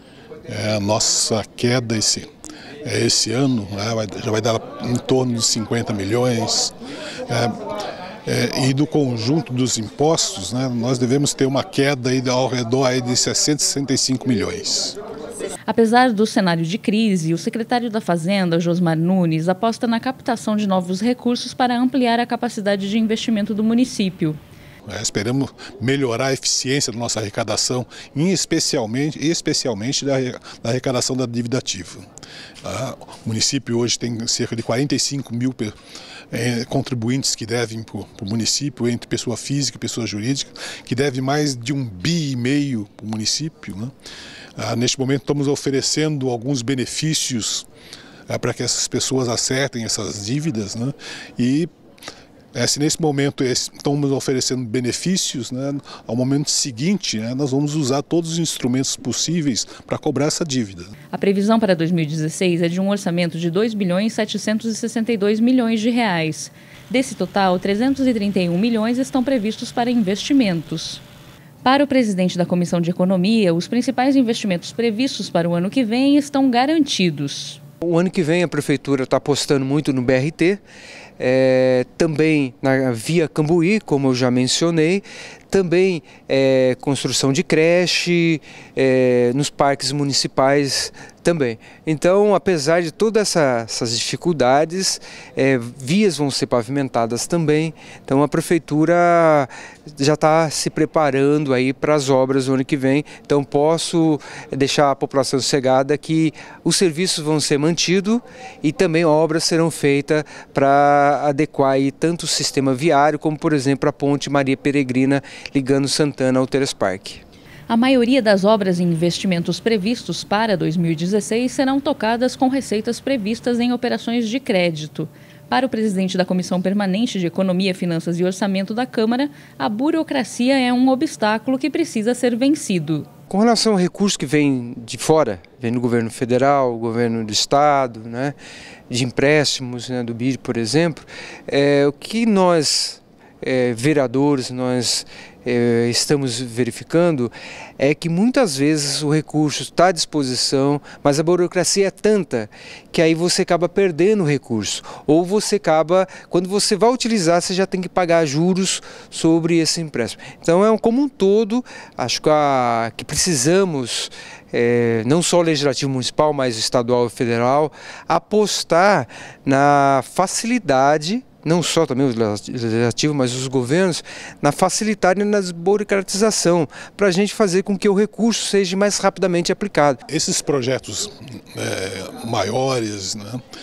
é, a nossa queda esse é, esse ano, né, já vai dar em torno de 50 milhões. É, é, e do conjunto dos impostos, né, nós devemos ter uma queda aí ao redor aí de 665 milhões. Apesar do cenário de crise, o secretário da Fazenda, Josmar Nunes, aposta na captação de novos recursos para ampliar a capacidade de investimento do município. É, esperamos melhorar a eficiência da nossa arrecadação, especialmente, especialmente da, da arrecadação da dívida ativa. Ah, o município hoje tem cerca de 45 mil é, contribuintes que devem para o município, entre pessoa física e pessoa jurídica, que deve mais de um bi e meio para o município. Né? Ah, neste momento estamos oferecendo alguns benefícios ah, para que essas pessoas acertem essas dívidas né? e é, se nesse momento estamos oferecendo benefícios, né, ao momento seguinte né, nós vamos usar todos os instrumentos possíveis para cobrar essa dívida. A previsão para 2016 é de um orçamento de 2 bilhões 762 milhões de reais. Desse total, 331 milhões estão previstos para investimentos. Para o presidente da Comissão de Economia, os principais investimentos previstos para o ano que vem estão garantidos. O ano que vem a prefeitura está apostando muito no BRT, é, também na Via Cambuí, como eu já mencionei, também é, construção de creche, é, nos parques municipais também. Então, apesar de todas essa, essas dificuldades, é, vias vão ser pavimentadas também. Então, a prefeitura já está se preparando aí para as obras do ano que vem. Então, posso deixar a população cegada que os serviços vão ser mantidos e também obras serão feitas para adequar aí tanto o sistema viário como, por exemplo, a ponte Maria Peregrina ligando Santana ao Teres Parque. A maioria das obras e investimentos previstos para 2016 serão tocadas com receitas previstas em operações de crédito. Para o presidente da Comissão Permanente de Economia, Finanças e Orçamento da Câmara, a burocracia é um obstáculo que precisa ser vencido. Com relação ao recurso que vem de fora, vem do governo federal, governo do estado, né, de empréstimos né, do BID, por exemplo, é, o que nós é, vereadores, nós é, estamos verificando é que muitas vezes o recurso está à disposição, mas a burocracia é tanta que aí você acaba perdendo o recurso. Ou você acaba, quando você vai utilizar, você já tem que pagar juros sobre esse empréstimo. Então é um, como um todo, acho que, a, que precisamos é, não só o legislativo municipal, mas estadual e federal, apostar na facilidade não só também o legislativo, mas os governos, na facilitar e na desburocratização, para a gente fazer com que o recurso seja mais rapidamente aplicado. Esses projetos é, maiores, né,